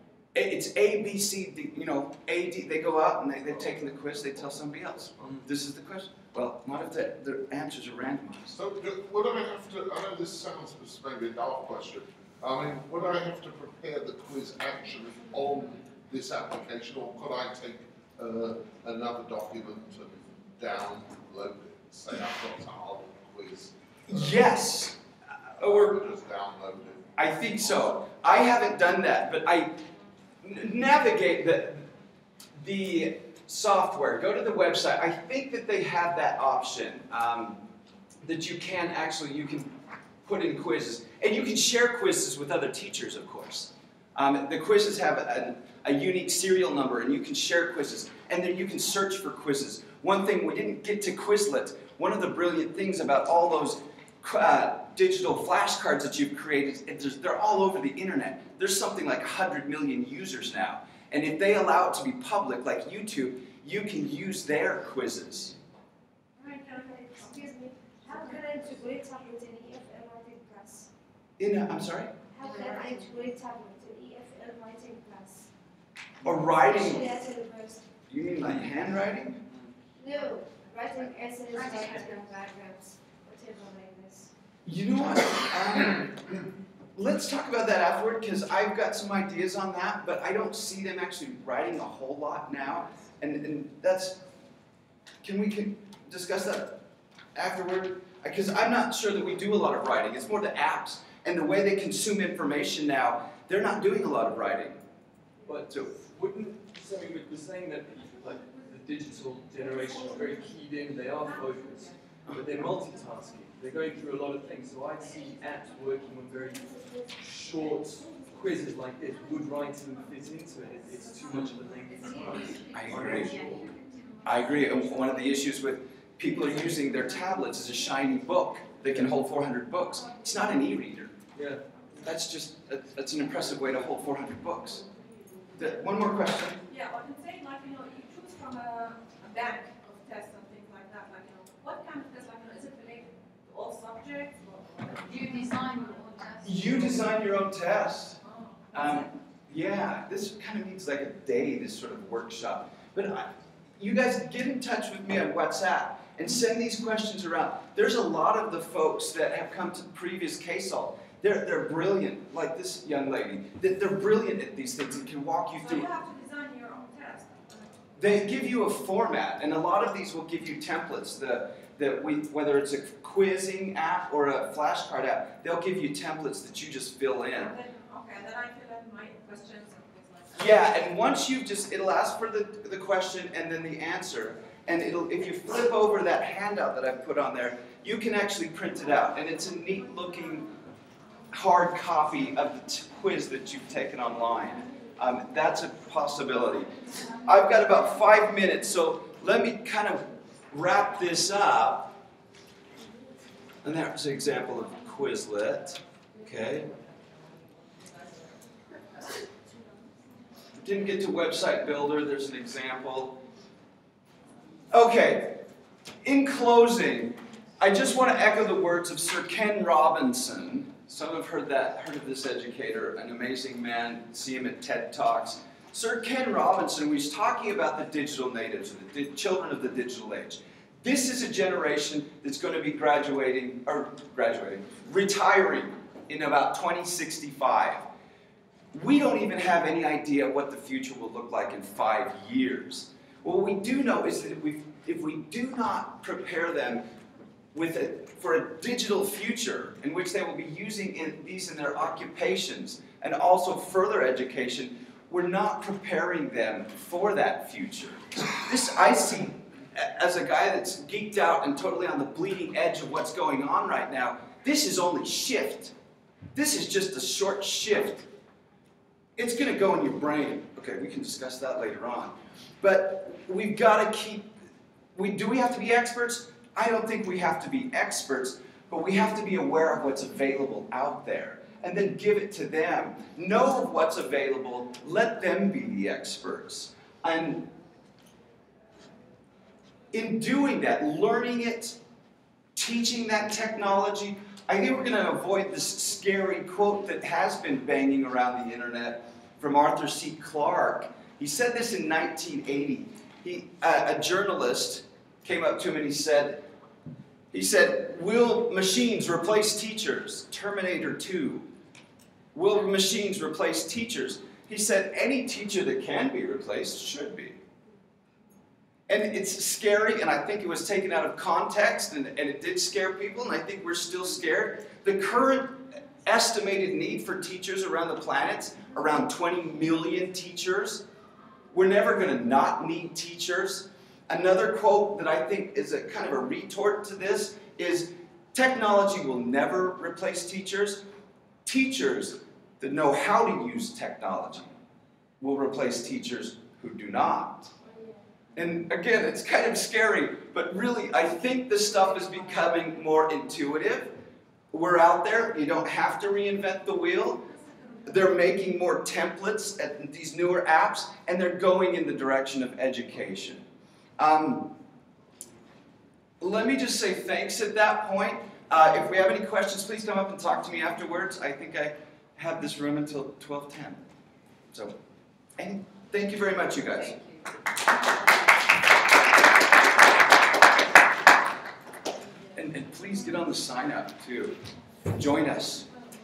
It's A, B, C, D, you know, A, D, they go out and they, they've taken the quiz, they tell somebody else, well, this is the question. Well, not if the, the answers are randomized. So do- would I have to, I know this sounds maybe a daft question, I mean, would I have to prepare the quiz actually on this application or could I take uh, another document and download it? Say I've got quiz. Yes, Uh, or Just download it. I think so. I haven't done that, but I n- navigate the the software. Go to the website. I think that they have that option um, that you can actually you can put in quizzes, and you can share quizzes with other teachers, of course. Um, the quizzes have a, a unique serial number, and you can share quizzes, and then you can search for quizzes. One thing we didn't get to Quizlet. One of the brilliant things about all those uh, digital flashcards that you've created, they're all over the internet. There's something like 100 million users now. And if they allow it to be public, like YouTube, you can use their quizzes. Hi, can I, excuse me, how can I integrate tablet in Writing Plus? In a, I'm sorry? How can I integrate tablet in EFL Writing Plus? Or writing? Especially at university. You mean like handwriting? No, writing essays, writing paragraphs, whatever like this. You know what? Um, let's talk about that afterward because I've got some ideas on that, but I don't see them actually writing a whole lot now. And, and that's, can we can discuss that afterward? Because I'm not sure that we do a lot of writing. It's more the apps and the way they consume information now. They're not doing a lot of writing. But so wouldn't so we were saying that like the digital generation are very keyed in, they are focused, but they're multitasking. They're going through a lot of things. So I see apps working on very short quizzes like this. Would writing fit into it? It's too much of a lengthy. I agree. I agree. One of the issues with people are using their tablets as a shiny book that can hold 400 books. It's not an e-reader. Yeah. That's just that's an impressive way to hold 400 books. The- one more question. Yeah, but I'm saying like, you know, you choose from a, a bank of tests and things like that, like, you know, what kind of test, like, you know, is it related to all subjects or? Do you design your own test? You design your own test. Um, yeah, this kind of needs like a day, this sort of workshop. But I, you guys get in touch with me on WhatsApp and send these questions around. There's a lot of the folks that have come to previous CASEL. They're, they're brilliant, like this young lady. They're, they're brilliant at these things and can walk you So through. you have to design your own test. They give you a format, and a lot of these will give you templates. The, that we, whether it's a quizzing app or a flashcard app, they'll give you templates that you just fill in. And then, okay, then I fill in my questions and things like that. Yeah, and once you just, it'll ask for the, the question and then the answer. And it'll, if you flip over that handout that I've put on there, you can actually print it out. And it's a neat looking hard copy of the quiz that you've taken online. Um, that's a possibility. I've got about five minutes, so let me kind of wrap this up. And that was an example of Quizlet. Okay. Didn't get to website builder, there's an example. Okay, in closing, I just want to echo the words of Sir Ken Robinson. Some have heard that, heard of this educator, an amazing man, see him at TED Talks. Sir Ken Robinson was talking about the digital natives, the di- children of the digital age. This is a generation that's going to be graduating, or graduating, retiring in about 2065. We don't even have any idea what the future will look like in five years. What we do know is that if we, if we do not prepare them with a, for a digital future in which they will be using in, these in their occupations and also further education, we're not preparing them for that future. This I see as a guy that's geeked out and totally on the bleeding edge of what's going on right now. This is only shift. This is just a short shift. It's going to go in your brain. Okay, we can discuss that later on. But we've got to keep. We do we have to be experts? I don't think we have to be experts, but we have to be aware of what's available out there and then give it to them. Know what's available. Let them be the experts. And in doing that, learning it, teaching that technology, I think we're going to avoid this scary quote that has been banging around the internet from Arthur C. Clarke. He said this in 1980. He, uh, a journalist came up to him and he said, he said, "Will machines replace teachers?" Terminator 2. Will machines replace teachers? He said, "Any teacher that can be replaced should be." And it's scary, and I think it was taken out of context, and, and it did scare people, and I think we're still scared. The current estimated need for teachers around the planet, around 20 million teachers. We're never going to not need teachers. Another quote that I think is a kind of a retort to this is technology will never replace teachers. Teachers that know how to use technology will replace teachers who do not. And again, it's kind of scary, but really, I think this stuff is becoming more intuitive. We're out there, you don't have to reinvent the wheel. They're making more templates at these newer apps, and they're going in the direction of education. Um, let me just say thanks at that point. Uh, if we have any questions, please come up and talk to me afterwards. I think I have this room until 12:10. So, and thank you very much, you guys. And, and please get on the sign up too. Join us